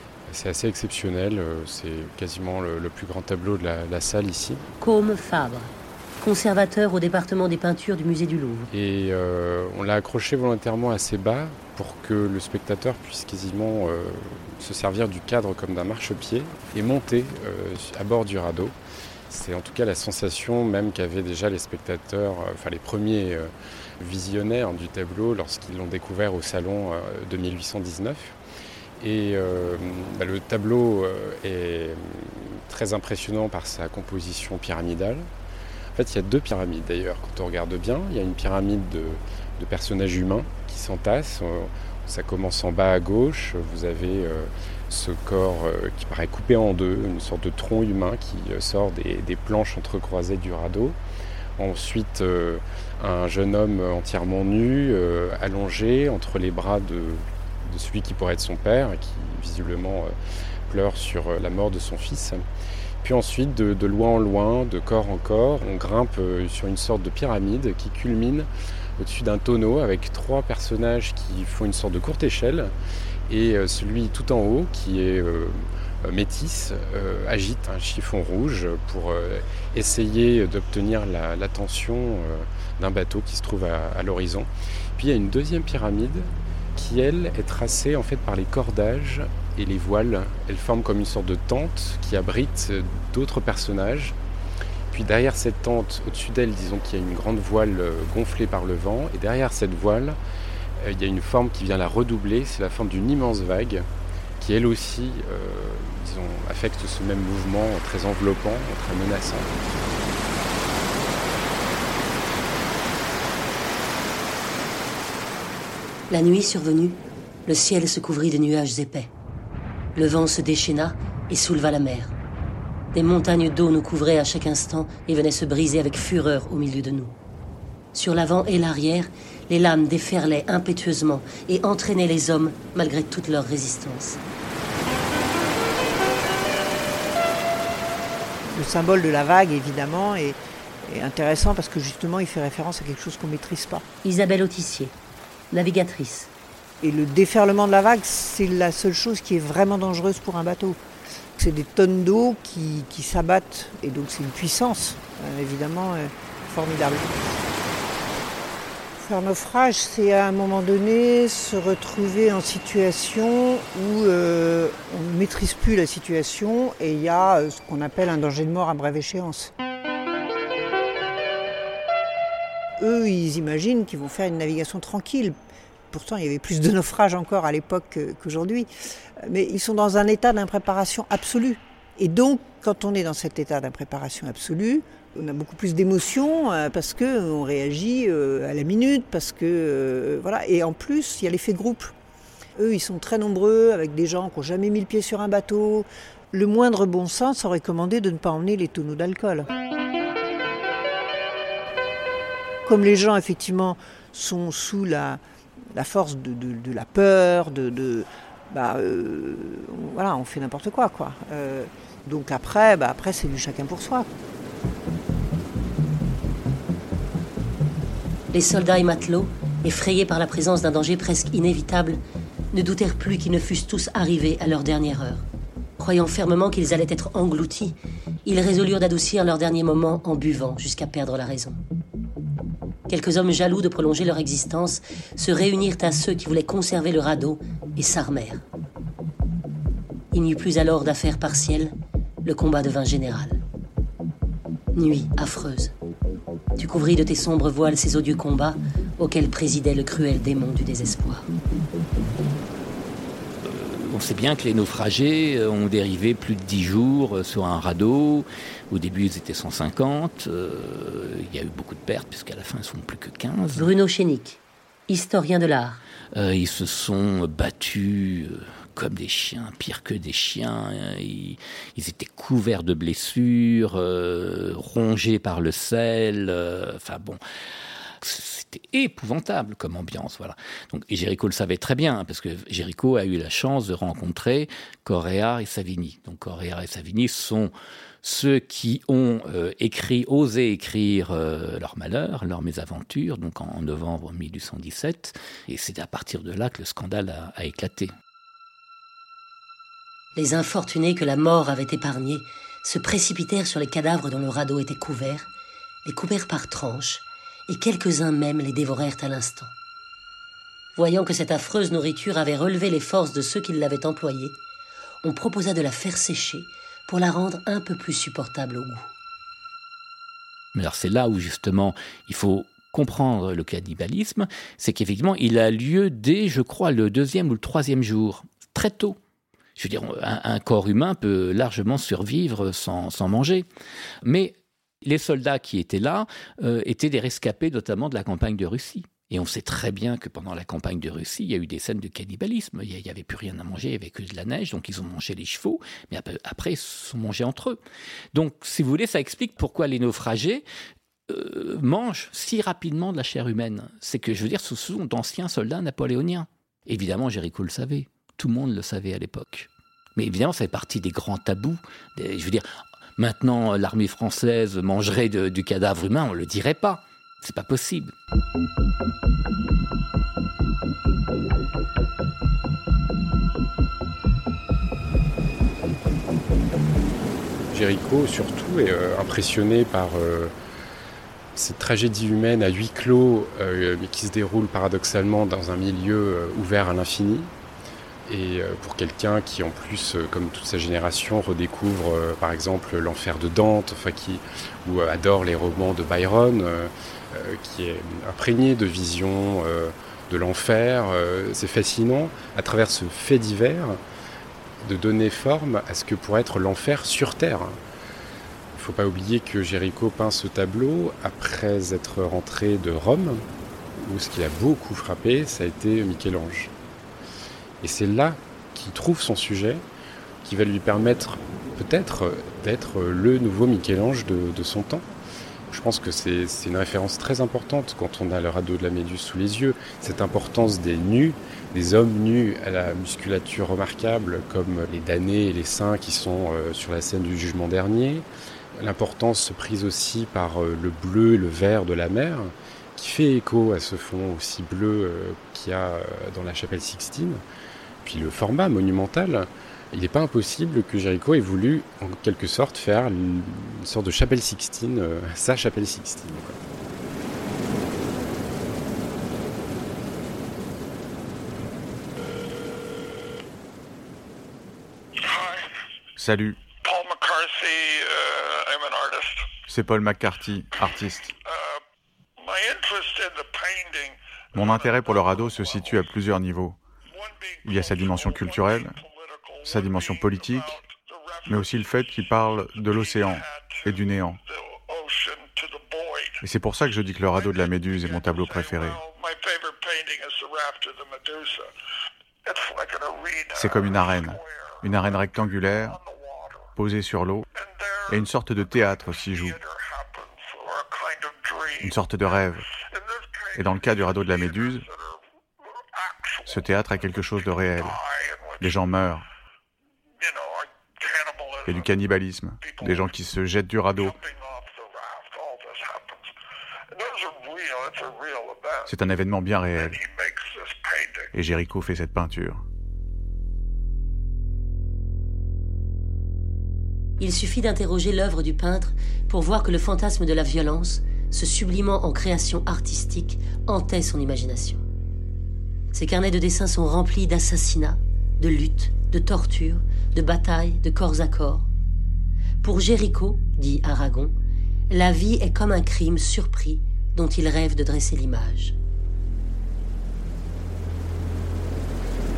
C'est assez exceptionnel, euh, c'est quasiment le, plus grand tableau de la, salle ici. Comme Fabre, conservateur au département des peintures du musée du Louvre. Et on l'a accroché volontairement assez bas pour que le spectateur puisse quasiment se servir du cadre comme d'un marchepied et monter à bord du radeau. C'est en tout cas la sensation même qu'avaient déjà les spectateurs, euh, enfin les premiers euh, visionnaires du tableau lorsqu'ils l'ont découvert au salon euh, de 1819. Et bah, le tableau est très impressionnant par sa composition pyramidale. En fait, il y a deux pyramides d'ailleurs, quand on regarde bien. Il y a une pyramide de, de personnages humains qui s'entassent. Ça commence en bas à gauche. Vous avez ce corps euh, qui paraît coupé en deux, une sorte de tronc humain qui euh, sort des, planches entrecroisées du radeau. Ensuite, euh, un jeune homme entièrement nu, allongé entre les bras de, celui qui pourrait être son père, et qui visiblement pleure sur la mort de son fils. Puis ensuite, de, loin en loin, de corps en corps, on grimpe sur une sorte de pyramide qui culmine au-dessus d'un tonneau avec trois personnages qui font une sorte de courte échelle et euh, celui tout en haut qui est euh, métis agite un chiffon rouge pour essayer d'obtenir l'attention d'un bateau qui se trouve à, l'horizon. Puis il y a une deuxième pyramide qui, elle, est tracée en fait par les cordages et les voiles. Elle forme comme une sorte de tente qui abrite d'autres personnages. Puis derrière cette tente, au-dessus d'elle, disons qu'il y a une grande voile gonflée par le vent. Et derrière cette voile, il y a une forme qui vient la redoubler. C'est la forme d'une immense vague qui, elle aussi, euh, affecte ce même mouvement très enveloppant, très menaçant. La nuit survenue, le ciel se couvrit de nuages épais. Le vent se déchaîna et souleva la mer. Des montagnes d'eau nous couvraient à chaque instant et venaient se briser avec fureur au milieu de nous. Sur l'avant et l'arrière, les lames déferlaient impétueusement et entraînaient les hommes malgré toute leur résistance. Le symbole de la vague, évidemment, est, est intéressant parce que justement, il fait référence à quelque chose qu'on ne maîtrise pas. Isabelle Autissier, navigatrice. Et le déferlement de la vague, c'est la seule chose qui est vraiment dangereuse pour un bateau. C'est des tonnes d'eau qui, s'abattent, et donc c'est une puissance, euh, évidemment, euh, formidable. Faire naufrage, c'est à un moment donné se retrouver en situation où euh, on ne maîtrise plus la situation et il y a ce qu'on appelle un danger de mort à brève échéance. eux, ils imaginent qu'ils vont faire une navigation tranquille. Pourtant, il y avait plus de naufrages encore à l'époque qu'aujourd'hui. Mais ils sont dans un état d'impréparation absolue. Et donc, quand on est dans cet état d'impréparation absolue, on a beaucoup plus d'émotions euh, parce qu'on réagit euh, à la minute, parce que euh, voilà. Et en plus, il y a l'effet groupe. Eux, ils sont très nombreux, avec des gens qui n'ont jamais mis le pied sur un bateau. Le moindre bon sens aurait commandé de ne pas emmener les tonneaux d'alcool. Comme les gens, effectivement, sont sous la, force de, la peur, de, bah, euh, voilà, on fait n'importe quoi, quoi. Euh, donc après, bah, après c'est du chacun pour soi. Les soldats et matelots, effrayés par la présence d'un danger presque inévitable, ne doutèrent plus qu'ils ne fussent tous arrivés à leur dernière heure. Croyant fermement qu'ils allaient être engloutis, ils résolurent d'adoucir leur dernier moment en buvant jusqu'à perdre la raison. Quelques hommes jaloux de prolonger leur existence se réunirent à ceux qui voulaient conserver le radeau et s'armèrent. Il n'y eut plus alors d'affaires partielles, le combat devint général. Nuit affreuse. Tu couvris de tes sombres voiles ces odieux combats auxquels présidait le cruel démon du désespoir sait bien que les naufragés euh, ont dérivé plus de 10 jours euh, sur un radeau. Au début, ils étaient 150. Euh, il y a eu beaucoup de pertes, puisqu'à la fin, ils sont plus que 15. Bruno Chénic, historien de l'art. ils se sont battus comme des chiens, pire que des chiens. Ils, étaient couverts de blessures, rongés par le sel. Enfin bon c'était épouvantable comme ambiance, voilà. Donc, et Géricault le savait très bien, parce que Géricault a eu la chance de rencontrer Correa et Savigny. Donc, Correa et Savigny sont ceux qui ont euh, écrit, osé écrire euh, leur malheur, leur mésaventure, donc en, novembre 1817, et c'est à partir de là que le scandale a, a éclaté. Les infortunés que la mort avait épargnés se précipitèrent sur les cadavres dont le radeau était couvert, les coupèrent par tranches, et quelques-uns même les dévorèrent à l'instant. Voyant que cette affreuse nourriture avait relevé les forces de ceux qui l'avaient employée, on proposa de la faire sécher pour la rendre un peu plus supportable au goût. Mais alors c'est là où justement il faut comprendre le cannibalisme, c'est qu'effectivement il a lieu dès, je crois, le deuxième ou le troisième jour, très tôt. Je veux dire, un, corps humain peut largement survivre sans, sans manger. Mais les soldats qui étaient là euh, étaient des rescapés notamment de la campagne de Russie. Et on sait très bien que pendant la campagne de Russie, il y a eu des scènes de cannibalisme. Il n'y avait plus rien à manger, il n'y avait que de la neige, donc ils ont mangé les chevaux, mais après, ils se sont mangés entre eux. Donc, si vous voulez, ça explique pourquoi les naufragés euh, mangent si rapidement de la chair humaine. C'est que, je veux dire, ce sont d'anciens soldats napoléoniens. Évidemment, Jéricho le savait. Tout le monde le savait à l'époque. Mais évidemment, ça fait partie des grands tabous. je veux dire, Maintenant, l'armée française mangerait du cadavre humain, on ne le dirait pas. C'est pas possible. Géricault surtout est impressionné par cette tragédie humaine à huis clos, mais qui se déroule paradoxalement dans un milieu ouvert à l'infini. Et pour quelqu'un qui, en plus, comme toute sa génération, redécouvre par exemple l'enfer de Dante, enfin, ou adore les romans de Byron, qui est imprégné de visions de l'enfer. Euh, c'est fascinant, à travers ce fait divers, de donner forme à ce que pourrait être l'enfer sur Terre. Il ne faut pas oublier que Géricault peint ce tableau après être rentré de Rome, où ce qui a beaucoup frappé, ça a été Michel-Ange. Et c'est là qu'il trouve son sujet, qui va lui permettre peut-être d'être le nouveau Michel-Ange de son temps. Je pense que c'est une référence très importante quand on a le radeau de la Méduse sous les yeux. Cette importance des nus, des hommes nus à la musculature remarquable, comme les damnés et les saints qui sont euh, sur la scène du jugement dernier. L'importance prise aussi par euh, le bleu et le vert de la mer, qui fait écho à ce fond aussi bleu euh, qu'il y a dans la chapelle Sixtine. Puis le format monumental, il n'est pas impossible que Jéricho ait voulu, en quelque sorte, faire une sorte de chapelle Sixtine, euh, sa chapelle Sixtine. Salut. Paul McCarthy, uh, I'm an artist. C'est Paul McCarthy, artiste. Mon intérêt pour le radeau se situe à plusieurs niveaux. Il y a sa dimension culturelle, sa dimension politique, mais aussi le fait qu'il parle de l'océan et du néant. Et c'est pour ça que je dis que le radeau de la Méduse est mon tableau préféré. C'est comme une arène, une arène rectangulaire, posée sur l'eau, et une sorte de théâtre s'y joue, une sorte de rêve. Et dans le cas du radeau de la Méduse, ce théâtre a quelque chose de réel. Les gens meurent, il y a du cannibalisme, des gens qui se jettent du radeau. C'est un événement bien réel. Et Jéricho fait cette peinture. Il suffit d'interroger l'œuvre du peintre pour voir que le fantasme de la violence, se sublimant en création artistique, hantait son imagination. Ses carnets de dessins sont remplis d'assassinats, de luttes, de tortures, de batailles, de corps à corps. Pour Jéricho, dit Aragon, la vie est comme un crime surpris dont il rêve de dresser l'image.